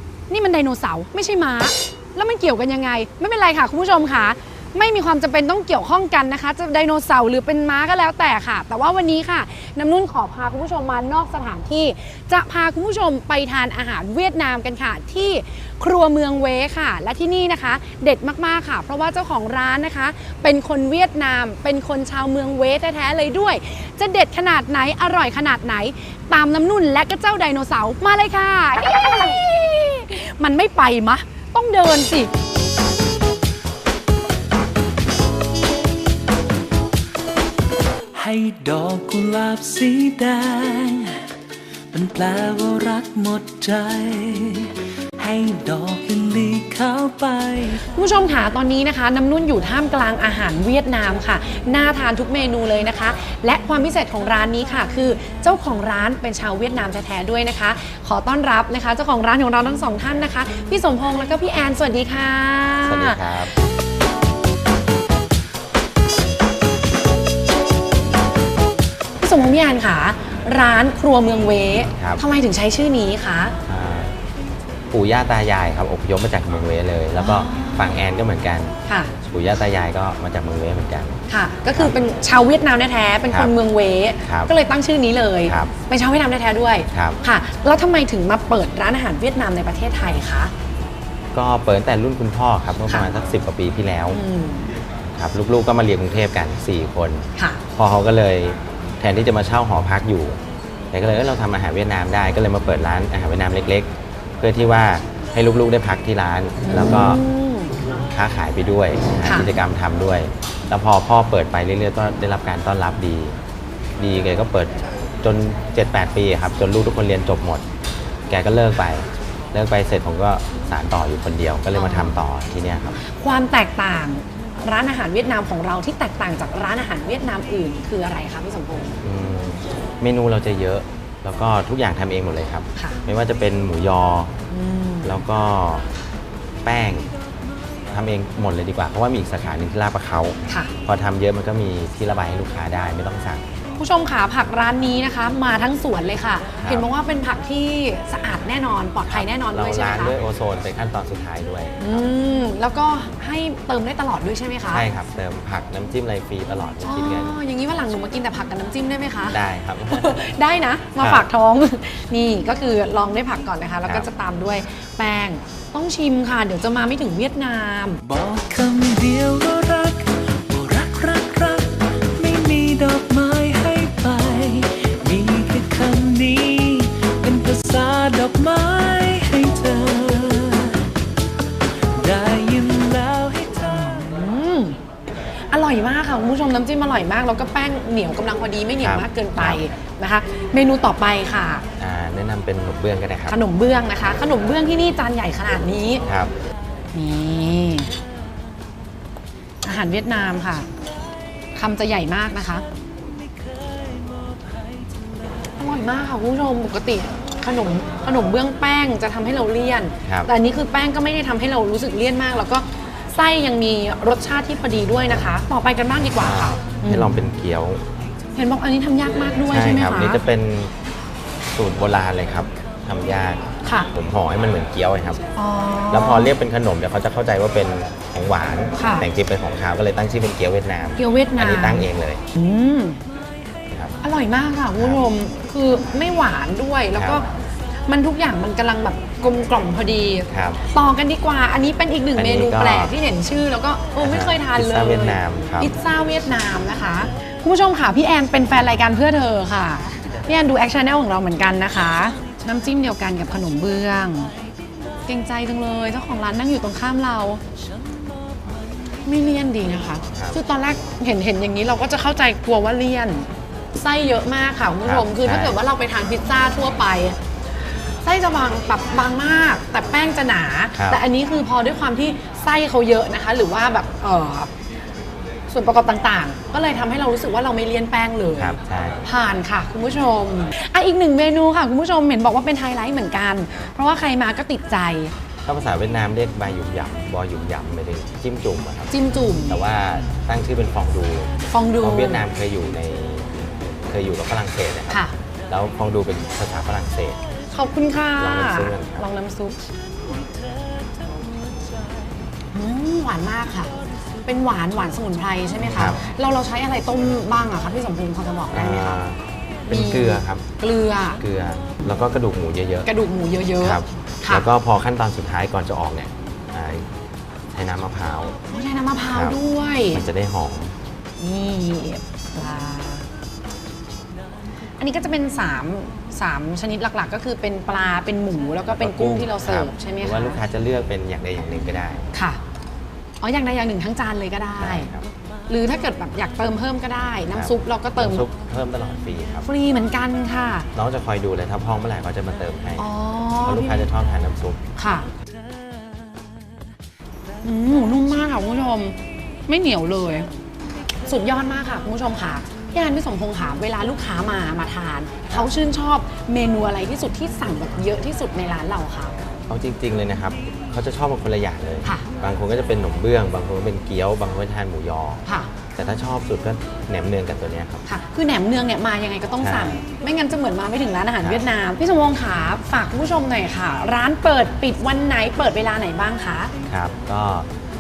นี่มันไดโนเสาร์ไม่ใช่ม้า แล้วมันเกี่ยวกันยังไง ไม่เป็นไรค่ะ คุณผู้ชมค่ะ ไม่มีความจำเป็นต้องเกี่ยวข้องกันนะคะ จะไดโนเสาร์หรือเป็นม้าก็แล้วแต่ค่ะ แต่ว่าวันนี้ค่ะ น้ำนุ่นขอพาคุณผู้ชมมานอกสถานที่ จะพาคุณผู้ชมไปทานอาหารเวียดนามกันค่ะ ที่ครัวเมืองเวค่ะ และที่นี่นะคะ เด็ดมากๆค่ะ เพราะว่าเจ้าของร้านนะคะ เป็นคนเวียดนาม เป็นคนชาวเมืองเวแท้ๆเลยด้วย จะเด็ดขนาดไหนอร่อยขนาดไหน ตามน้ำนุ่นและก็เจ้าไดโนเสาร์มาเลยค่ะ มันไม่ไปมะ ต้องเดินสิ ดอกกุหลาบสีแดง มันแปลว่ารักหมดใจ ให้ดอกลิลลี่ขาวไป คุณผู้ชมค่ะตอนนี้นะคะ น้ำนุ่นอยู่ท่ามกลางอาหารเวียดนามค่ะ น่าทานทุกเมนูเลยนะคะ และความพิเศษของร้านนี้ค่ะ คือเจ้าของร้านเป็นชาวเวียดนามแท้ๆด้วยนะคะ ขอต้อนรับนะคะ เจ้าของร้านของเราทั้งสองท่านนะคะ พี่สมพงษ์แล้วก็พี่แอน สวัสดีค่ะ สวัสดีครับ สมพงษ์พี่แอนค่ะ ร้านครัวเมืองเวครับ ทำไมถึงใช้ชื่อนี้คะอ่าปู่ย่าตายายครับอพยพมาจากเมืองเวเลย แล้วก็ฝั่งแอนก็เหมือนกันค่ะ ปู่ย่าตายายก็มาจากเมืองเวเหมือนกัน ค่ะ ก็คือเป็นชาวเวียดนามแท้ๆเป็นคครับนเมืองเวครับก็เลยตั้งชื่อนี้เลยครับเป็นชาวเวียดนามแท้ๆด้วยครับ ค่ะ แล้วทำไมถึงมาเปิดร้านอาหารเวียดนามในประเทศไทยคะก็เปิดตั้งแต่รุ่นคุณพ่อครับเมื่อประมาณสักสิกว่าปีที่แล้วอืมครับลูกๆก็มาเรียนกรุงเทพกัน 4 คน ค่ะ พ่อเขาก็เลย แทนที่จะมาเช่าหอพักอยู่แต่ก็เลยเอ้ยเราทำอาหารเวียดนามได้ก็เลยมาเปิดร้านอาหารเวียดนามเล็ก ๆ เพื่อที่ว่าให้ลูกๆได้พักที่ร้าน แล้วก็อืมค้าขายไปด้วยหาค่ะกิจกรรมทำด้วย แล้วพอพ่อเปิดไปเรื่อยๆก็ได้รับการต้อนรับดี ดีแกก็เปิดจน 7-8 ปีครับ จนลูกทุกคนเรียนจบหมด แกก็เลิกไป เลิกไปเสร็จผมก็สารต่ออยู่คนเดียวก็เลยมาทำต่อที่เนี่ยครับ ความแตกต่าง ร้านอาหารเวียดนามของเราที่แตกต่างจากร้านอาหารเวียดนามอื่น คืออะไรคะพี่สมพงษ์อืมเมนูเราจะเยอะ แล้วก็ทุกอย่างทำเองหมดเลยครับ ค่ะไม่ว่าจะเป็นหมูยอ อืมแล้วก็แป้งทำเองหมดเลยดีกว่า เพราะว่ามีอีกสาขาหนึ่งที่ลาดประเขา ค่ะ พอทำเยอะมันก็มีที่ระบายให้ลูกค้าได้ไม่ต้องสั่ง ผู้ชมขาผักร้านนี้นะคะ มาทั้งสวนเลยค่ะครับเห็นบอกว่าเป็นผักที่สะอาดแน่นอนปลอดภัยแน่นอนเราด้วยใช่ไหมล้างคะด้วยโอโซนเป็นขั้นตอนสุดท้ายด้วยอืมแล้วก็ให้เติมได้ตลอดด้วยใช่ไหมคะใช่ครับเติมผักน้ำจิ้มอะไรฟรีตลอดไม่อ๋อคิดเงินอย่างนี้ว่าหลังหนูมากินแต่ผักกับน้ำจิ้มได้ไหมคะ ได้ครับ ได้นะ มาครับฝากท้อง นี่ก็คือลองได้ผักก่อนนะคะ แล้วก็ครับ จะตามด้วยแป้ง ต้องชิมค่ะ เดี๋ยวจะมาไม่ถึงเวียดนาม บอกคำเดียวว่ารั น้ำจิ้มอร่อยมาก แล้วก็แป้งเหนียวกำลังพอดีไม่เหนียวครับมากเกินไปนะคะ เมนูต่อไปค่ะอ่าแนะนำเป็นขนมเบื้องก็ได้ครับขนมเบื้องนะคะ ขนมเบื้องที่นี่จานใหญ่ขนาดนี้ครับนี่อาหารเวียดนามค่ะคำจะใหญ่มากนะคะอร่อยมากค่ะคุณผู้ชมปกติขนมขนมเบื้องแป้งจะทำให้เราเลี่ยนครับแต่อันนี้คือแป้งก็ไม่ได้ทำให้เรารู้สึกเลี่ยนมาก แล้วก็ ไส้ยังมีรสชาติที่พอดีด้วยนะคะ ต่อไปกันบ้างดีกว่าค่ะให้ลองเป็นเกี๊ยว เห็นบอกอันนี้ทำยากมากด้วยใช่ไหมครัคะนี่จะเป็นสูตรโบราณเลยครับทำยากค่ะผมห่อให้มันเหมือนเกี๊ยวเลยครับอ๋อแล้วพอเรียกเป็นขนมเดี๋ยวเขาจะเข้าใจว่าเป็นของหวานค่ะแต่จริงๆเป็นของคาวก็เลยตั้งชื่อเป็นเกี๊ยวเวียดนาม เกี๊ยวเวียดนาม อันนี้ตั้งเองเลยอืมครับอร่อยมากค่ะคุณผู้ชม คือไม่หวานด้วย แล้วก็ครับ มันทุกอย่างมันกำลังแบบกลมกล่อมพอดีครับต่อกันดีกว่า อันนี้เป็นอีกหนึ่งอันเมนี้นูก็แปลกที่เห็นชื่อ แล้วก็โอ้ไม่เคยทานเลย พิซซ่าเวียดนามครับพิซซ่าเวียดนามนะคะ คุณผู้ชมค่ะ พี่แอนเป็นแฟนรายการเพื่อเธอค่ะ พี่แอนดูแอคชั่นแนลของเราเหมือนกันนะคะ น้ำจิ้มเดียวกันกับขนมเบื้อง เกรงใจจังเลยเจ้าของร้านนั่งอยู่ตรงข้ามเราไม่เลี่ยนดีนะคะครับคือตอนแรกเห็นเห็นอย่างนี้เราก็จะเข้าใจกลัวว่าเลี่ยน ไส้เยอะมากค่ะคุณผู้ชมครับคือถ้าใช่เกิดว่าเราไปทานพิซซ่าทั่วไป ไส้จะบางแบบบางมาก แต่แป้งจะหนา ครับ แต่อันนี้คือพอด้วยความที่ไส้เขาเยอะนะคะ หรือว่าแบบเออส่วนประกอบต่างๆ ก็เลยทำให้เรารู้สึกว่าเราไม่เลี่ยนแป้งเลย ครับใช่ ผ่านค่ะ คุณผู้ชมอะอีกหนึ่งเมนูค่ะ คุณผู้ชมเห็นบอกว่าเป็นไฮไลท์เหมือนกัน เพราะว่าใครมาก็ติดใจถ้าภาษาเวียดนามเรียกบาหยุมหยำบอหยุมหยำไปเลยจิ้มจุ่มอะครับ จิ้มจุ่มแต่ว่าตั้งชื่อเป็นฟองดูฟองดู เพราะเวียดนามเคยอยู่ในเคยอยู่กับฝรั่งเศสนะครับ ค่ะ แล้วฟองดูเป็นภาษาฝรั่งเศส ขอบคุณค่ะ ลองน้ำซุปกันครับลองน้ำซุปอืมหวานมากค่ะ เป็นหวานหวานสมุนไพรใช่ไหมครัคะบเราเราใช้อะไรต้มบ้างอะคะพี่สมพงศ์พอจะบอกได้ไหมคะอ่าเป็นเกลือครับ เกลือ เกลือ แล้วก็กระดูกหมูเยอะกระดูกหมูเยอะๆ ครับๆค่ะแล้วก็พอขั้นตอนสุดท้ายก่อนจะออกเนี่ยอ่าใช้น้ำมะพร้าวโอ้ใช้น้ำมะพร้าวครับด้วย มันจะได้หอม นี่ปลา อันนี้ก็จะเป็น3ามสามชนิดหลักๆ ก็คือเป็นปลาเป็นหมูแล้วก็เป็นกุ้งที่เราเสิร์ฟคบใช่ไหมรือคะว่าลูกค้าจะเลือกเป็นอย่างใดอย่างหนึ่งก็ได้ค่ะอ๋ออย่างใดอย่างหนึ่งทั้งจานเลยก็ได้ ได้ครับหรือถ้าเกิดแบบอยากเติมเพิ่มก็ได้ น้ำซุปเราก็เติมน้ำซุปเพิ่มตลอดฟรีครับฟรีเหมือนกันค่ะน้องจะคอยดูเลยถ้าพร้อมเมื่อไหร่เขาจะมาเติมให้อ๋อเพราะลูกค้าจะชอบทานน้ำซุปค่ะอืมหมูนุ่มมากค่ะคุณผู้ชม ไม่เหนียวเลย สุดยอดมากค่ะคุณผู้ชมค่ะ พี่แอนพี่สมพงษ์ค่ะเวลาลูกค้ามามาทาน เขาชื่นชอบเมนูอะไรที่สุดที่สั่งแบบเยอะที่สุดในร้านเราค่ะเอาจริง ๆ เลยนะครับ เขาจะชอบมาคนละอย่างเลย ค่ะ บางคนก็จะเป็นหนมเบื้อง บางคนก็เป็นเกี๊ยว บางคนก็ทานหมูยอ ค่ะ แต่ถ้าชอบสุดก็แหนมเนืองกับตัวเนี้ยครับ ค่ะ คือแหนมเนืองเนี่ยมายังไงก็ต้องสั่งใช่ไม่งั้นจะเหมือนมาไม่ถึงร้านอาหารครับเวียดนาม พี่สมพงษ์ค่ะฝากคุณผู้ชมหน่อยค่ะ ร้านเปิดปิดวันไหนเปิดเวลาไหนบ้างคะ ครับ ก็